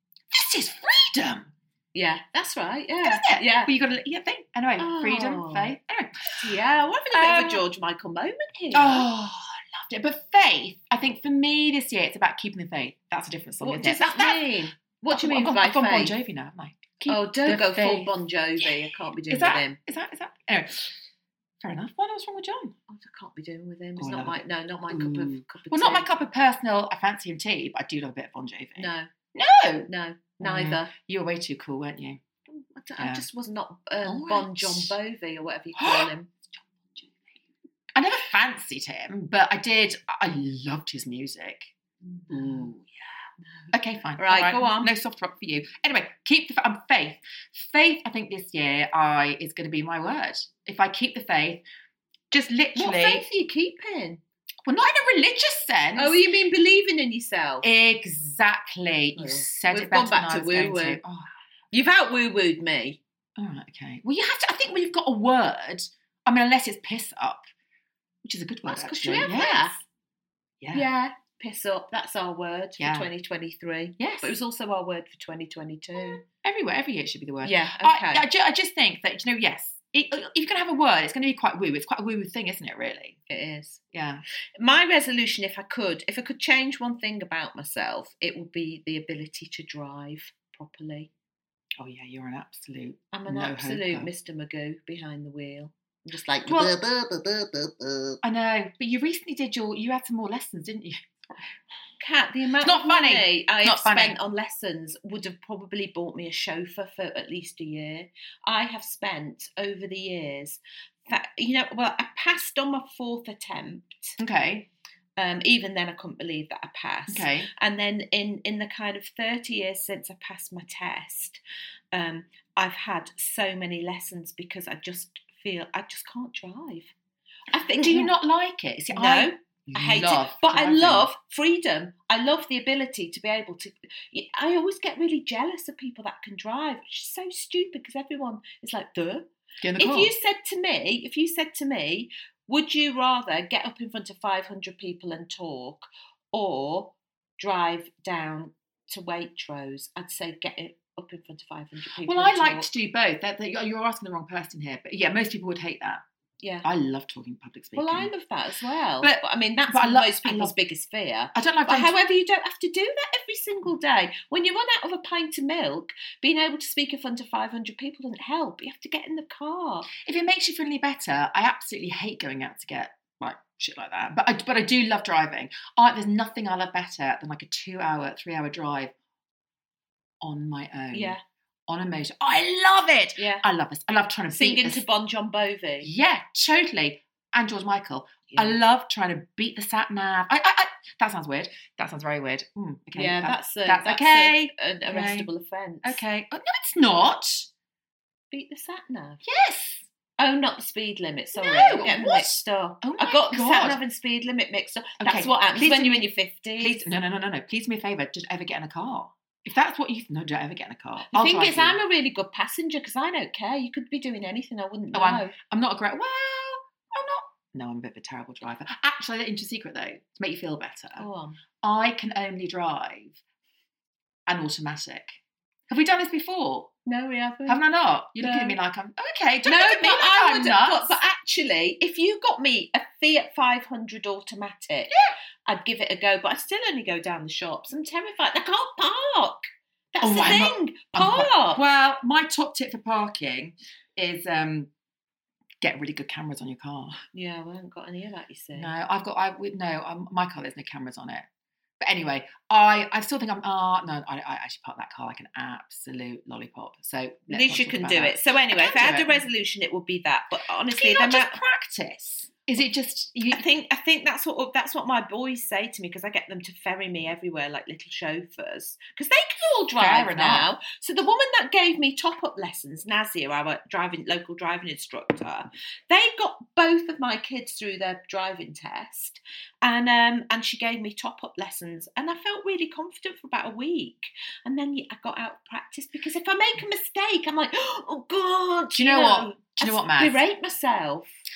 this is freedom. yeah, that's right. Yeah, Isn't it? yeah, But you got to, yeah, think. Anyway, freedom, Oh. faith. Anyway, yeah. We're having a bit Um, of a George Michael moment here. Oh, loved it. But faith, I think for me this year, it's about keeping the faith. That's a different song. what isn't does it? That- that, that- mean? What do you I've mean gone- by I've gone Bon faith? Jovi now, haven't I? Keep Oh, don't the go full faith. Bon Jovi. I can't be doing Is that- with him. Is that, is that? Anyway, fair enough. What else wrong with John? Oh, I can't be doing with him. Oh, It's I not love my no, not my cup of Ooh. cup of Well, not tea. my cup of personal, I fancy him tea, but I do love a bit of Bon Jovi. No, No! no, neither. You were way too cool, weren't you? I, don't- I Yeah. just was not All um, Bon right. John Bovi or whatever you call him. I never fancied him, but I did. I loved his music. Ooh, yeah. Okay, fine. Mm. Right, All go on. No soft rock for you. Anyway, keep the um, faith. Faith, I think this year I is going to be my word. If I keep the faith, just literally, What faith are you keeping? well, not in a religious sense. Oh, you mean believing in yourself? exactly. You Oh. said We've it better gone back than I to was going woo-woo. to. Oh, You've out woo wooed me. all right, okay. Well, you have to. I think when you've got a word, I mean, unless it's piss up, which is a good word. That's 'cause actually. you have yes. Yeah. Yeah. yeah. Piss up. That's our word for Yeah. 2023. Yes. But it was also our word for 2022. Everywhere, every year it should be the word. Yeah. I, I, ju- I just think that you know, yes, it, uh, if you're going to have a word, it's going to be quite woo. It's quite a woo woo thing, isn't it? Really? it is. Yeah. My resolution, if I could, if I could change one thing about myself, it would be the ability to drive properly. Oh yeah, you're an absolute. I'm an No absolute hoper. Mr. Magoo behind the wheel. I'm just like Well- "Buh, buh, buh, buh, buh, buh." I know, but you recently did your. You had some more lessons, didn't you? Cat, the amount not of funny. money I have not funny. spent on lessons would have probably bought me a chauffeur for at least a year. I have spent over the years, fa- you know, well, I passed on my fourth attempt. Okay. Um, even then, I couldn't believe that I passed. Okay. And then in in the kind of thirty years since I passed my test, um, I've had so many lessons because I just feel I just can't drive. I think Do you not like it? See, No. I, I hate love it. But driving. I love freedom. I love the ability to be able to. I always get really jealous of people that can drive, which is so stupid because everyone is like, duh. Get in the If car. you said to me, if you said to me, would you rather get up in front of 500 people and talk or drive down to Waitrose? I'd say get it up in front of 500 people. Well, I and like talk. to do both. That, that- you're asking the wrong person here, but yeah, most people would hate that. Yeah. I love talking public speaking. Well, I love that as well. But, But- I mean, that's but I love- most I people's love- biggest fear. I don't like. But doing- however, you don't have to do that every single day. When you run out of a pint of milk, being able to speak in front of 500 people doesn't help. You have to get in the car. if it makes you feel any better, I absolutely hate going out to get like shit like that. But I, but I do love driving. I, there's nothing I love better than like a two-hour, three-hour drive on my own. Yeah, On a motor. I love it. yeah. I love it. I love trying to beat Singing the- to Bon John Bovi. Yeah, totally. And George Michael. I Yeah. love trying to beat the sat nav. I, I, I, that sounds weird. That sounds very weird. Mm, okay, yeah, that- that's, a, that's that's okay. a- an Okay. arrestable offence. okay. Oh, no, it's not. Beat the sat nav. Yes. Oh, not the speed limit. Sorry, No, I'm getting them what? mixed up. Oh I my got the sat God. nav and speed limit mixed up. Okay, That's what happens please when do you're me- in your fifties. Please, no, no, no, no, no. Please do me a favour. Just ever get in a car. If that's what you no, don't ever get in a car. The I'll thing drive is, you. I'm a really good passenger because I don't care. You could be doing anything. I wouldn't know. Oh, I'm- I'm not a great. Well, I'm not. No, I'm a bit of a terrible driver. Actually, I let you into a secret though to make you feel better. Go on. I can only drive an automatic. Have we done this before? No, we haven't. Haven't I not? You're looking No. at me like I'm okay. Don't no, look at me but like I I'm would. nuts. But, but actually, if you got me a Fiat 500 automatic, I'd give it a go. But I still only go down the shops. I'm terrified. I can't park. That's Oh, the I'm not- thing. I'm not- park. Well, my top tip for parking is um, get really good cameras on your car. yeah, well, I haven't got any of that. You see. No, I've got. I would no. Um, my car. There's no cameras on it. But anyway, I I still think I'm. Ah, no. I, I actually parked that car like an absolute lollipop. So let's At least not you talk can about do that. it. So anyway, I if I can do had it. a resolution, it would be that. But Can honestly, you the not amount, just practice? Is it just you? I think I think that's what that's what my boys say to me because I get them to ferry me everywhere like little chauffeurs because they can all drive Fair enough. now. So the woman that gave me top up lessons, Nazia, our driving local driving instructor, they got both of my kids through their driving test, and um and she gave me top up lessons, and I felt really confident for about a week, and then I got out of practice because if I make a mistake, I'm like, oh god, Do you know what? Do you know what, I Matt? berate myself.